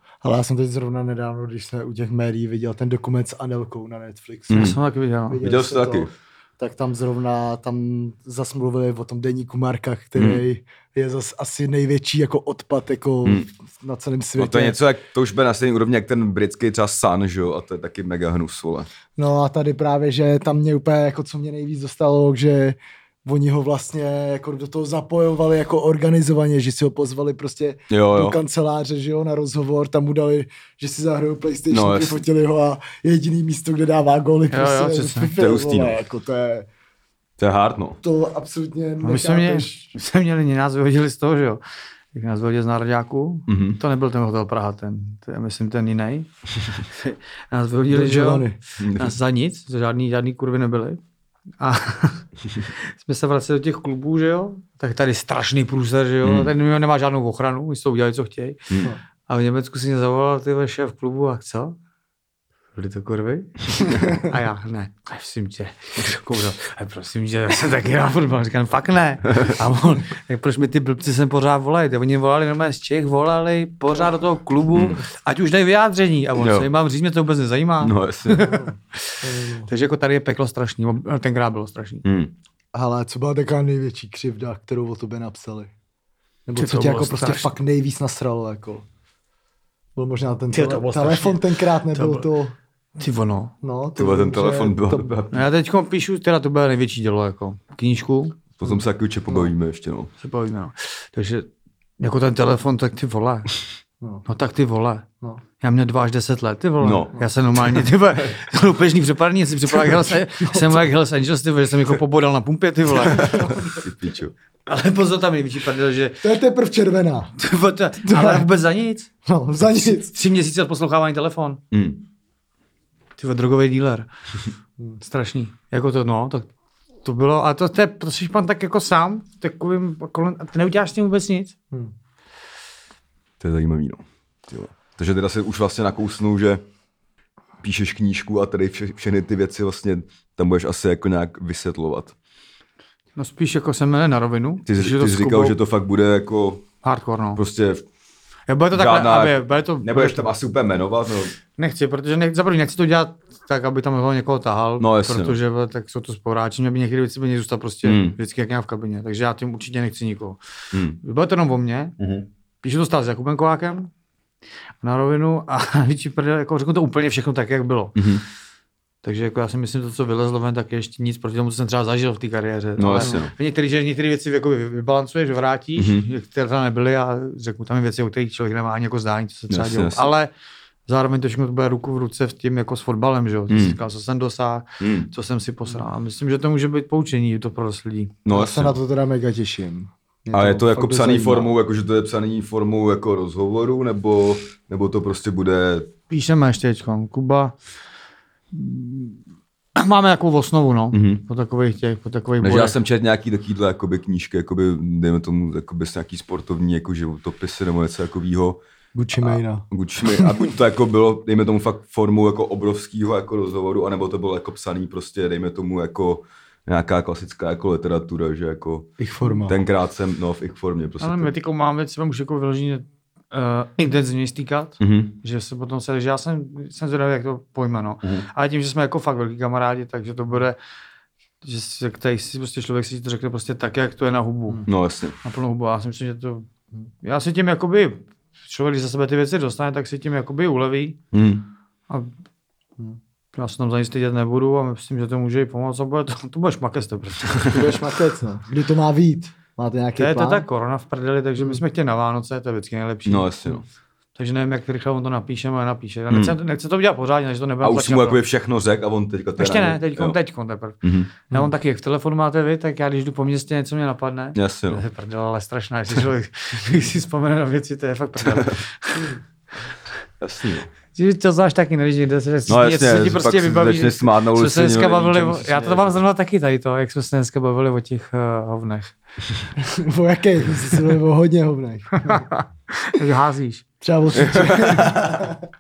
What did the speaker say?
Ale já jsem teď zrovna nedávno, když jsem u těch médií Mm. viděl ten dokument s Anelkou na Netflixu. Hmm. Já jsem to taky viděl. no. Viděl jsi to taky? To. tak tam zrovna tam zas mluvili o tom deníku Marka, který je zas asi největší jako odpad jako Hmm. na celém No světě. to je něco, jak, to už bude na stejné úrovni, jak ten britský třeba Sun, že jo, a to je taky mega hnus, vole. No a tady právě, že tam mě úplně, jako co mě nejvíc dostalo, že oni ho vlastně jako do toho zapojovali jako organizovaně, že si ho pozvali prostě Jo, do jo. kanceláře, že jo, na rozhovor, tam mu dali, že si zahrajou PlayStation, No, no, jasně. vyfotili ho a jediný místo, kde dává góly, Jo, prostě jo, v přesně. FIFA, To je hustý, vole, no. jako to je, To je hard, no. to absolutně A my jsme, mě, nechápeš. my jsme měli, mě nás vyhodili z toho, že jo. Jak nás vyhodili z Národňáku, Mhm. to nebyl ten hotel Praha, ten, to je, myslím, ten jiný. nás vyhodili, že jo. Giovanni. Nás za nic, za žádný, žádný kurvy nebyly. A jsme se vraceli do těch klubů, že jo? Tak tady strašný průser, že jo? Hmm. Hmm. Ten nemá žádnou ochranu, oni jsou udělali, co chtějí. Hmm. A v Německu si mě zavolal ty vole, šéf klubu a co? Byly to kurvy? a já, ne, a prosím tě, kouřil, a prosím tě, já jsem taky na fotbal, říkám, fakt ne. A on, tak proč mi ty blbci sem pořád volají? Tak oni volali normálně z Čech, volali pořád do toho klubu, ať už dají vyjádření. A on, Hmm. Jo. co jim mám říct, mě to vůbec nezajímá. No jasně. Takže jako tady je peklo strašný, no, tenkrát bylo strašný. Hmm. Hele, co byla taková největší křivda, kterou o tobě napsali? Nebo Ty, co to tě bylo jako prostě strašný. fakt nejvíc nasralo, jako? Byl možná ten Ty, to tele- bylo telefon strašný. tenkrát nebyl bylo- to... Ty ono. No, to Ty vole, ten vím, že telefon byl. to- No já teď píšu, teda to bylo největší dělo, jako knížku, Potom se taky určitě pobavíme ještě, no. se bavíme, no. Takže jako ten telefon, tak ty vole. No, No tak ty vole. no. Já měl 2 až 10 let, ty vole. No. Já jsem normálně, ty vole, loupežný přepadný, já jsem připadal, jak Hells- jsem jak Hells Angels, ty vole, že jsem jako pobodal na pumpě, ty vole. Ty pičo. Ale pozor, tam největší prdel, že To je teprve červená. ty vole, to, ale vůbec za nic. No, za nic. Tři měsíce od poslouchávání telefon. Hmm. Ty vole, drogový díler. Strašný. Jako to, no, tak to bylo, a to, to, je, to jsi pan tak jako sám, takovým, kolem, a ty neuděláš s tím vůbec nic. To je zajímavý, no. Ty vole. Takže teda se už vlastně nakousnu, že píšeš knížku a tady vše, všechny ty věci vlastně tam budeš asi jako nějak vysvětlovat. No spíš jako jsem jel na rovinu. Ty, jsi, že ty jsi s říkal, Kubou- že to fakt bude jako Hardcore, no. prostě, Jo, bude to takhle, žádná- aby, bude to, nebudeš tam asi úplně jmenovat, no. Nechci, protože nech, za první nechci to dělat tak, aby tam hlavně někoho tahal, No, jasně, no. protože no. tak jsou to sporáči, mě by někdy věci by mě zůstal prostě Hmm. hmm. vždycky jak já v kabině, takže já tím určitě nechci nikoho. Hmm. Bylo to jenom o mně, Mhm. píšu to stále s Jakubem Kovákem na rovinu a větší prdel, jako řeknu to úplně všechno tak, jak bylo. Mhm. Takže jako já si myslím, to, co vylezlo ven, tak je ještě nic proti tomu, co jsem třeba zažil v té kariéře. No, Ale jasně, no. Některý, že některé věci jako vy- vybalancuješ, vrátíš, Mhm. mm-hmm. které tam nebyly a řeknu tam i věci, o kterých člověk nemá ani jako zdání, co se třeba Jasně, dělo. jasně. Ale zároveň to všechno to bude ruku v ruce v tím jako s fotbalem, že jo. Ty Mm. jsi Říkal, co jsem dosáhl, Hmm. co jsem si posral. A myslím, že to může být poučení to pro dost lidí. No, Já jasně. se na to teda mega těším. Mě A je to jako fakt dost psaný zajímá. formou, jako že to je psaný formou jako rozhovoru, nebo, nebo to prostě bude... Píšeme ještě teďkon. Kuba, mm, máme takovou osnovu, no. Mhm. Po takových těch, po takových Takže já bodech. jsem četl nějaký takovýhle jakoby knížky, jakoby, dejme tomu, jakoby s nějaký sportovní jako životopisy nebo něco takového. Gucci Mane. Buď mi, a buď to jako bylo, dejme tomu fakt formou jako obrovského jako rozhovoru, anebo to bylo jako psaný prostě, dejme tomu jako nějaká klasická jako literatura, že jako Ich forma. tenkrát jsem, no v ich formě prostě. Ale to- metikou mám věc, se můžu jako vyloženě uh, intenzivně stýkat, Mhm. že se potom se, že já jsem, jsem zvědavý, jak to pojme, no. Mhm. Ale tím, že jsme jako fakt velký kamarádi, takže to bude, že se, který si prostě člověk si to řekne prostě tak, jak to je na hubu, No jasně. na plnou hubu. Já si myslím, že to, já si tím jakoby, člověk, když za sebe ty věci dostane, tak si tím jakoby uleví Mhm. a já se tam za nic stydět nebudu a myslím, že to může i pomoct a bude to, to bude šmakeste. Prostě. Ty budeš matec, no. Kdy to má vít? Máte nějaký To je to plán? ta korona v prdeli, takže my jsme chtěli na Vánoce, to je vždycky nejlepší. No jasně, no. Takže nevím, jak rychle on to napíše, ale napíše. Já Hmm. nechci, hmm. nechci to udělat pořádně, takže to nebude A už jsem mu plakat. jakoby všechno řekl a on teďka teda... Ještě ne, nebo- teď jo. teď teprve. Mhm. Já on taky, jak v telefonu máte vy, tak já když jdu po městě, něco mě napadne. Jasně, To no. je prdel, ale strašná, jestli člověk když si vzpomene na věci, to je fakt prdel. Jasně, no. Že to znáš taky, ne, když někde se No něco jasně, se ti prostě pak se vybaví. začne smát na Jsme ulici. se dneska nikdo neví, bavili, čemu o- se já směje. to mám zrovna taky tady to, jak jsme se dneska bavili o těch uh, hovnech. O jaký? Ty jsi se o hodně hovnej. Jak házíš. Třeba o třetí.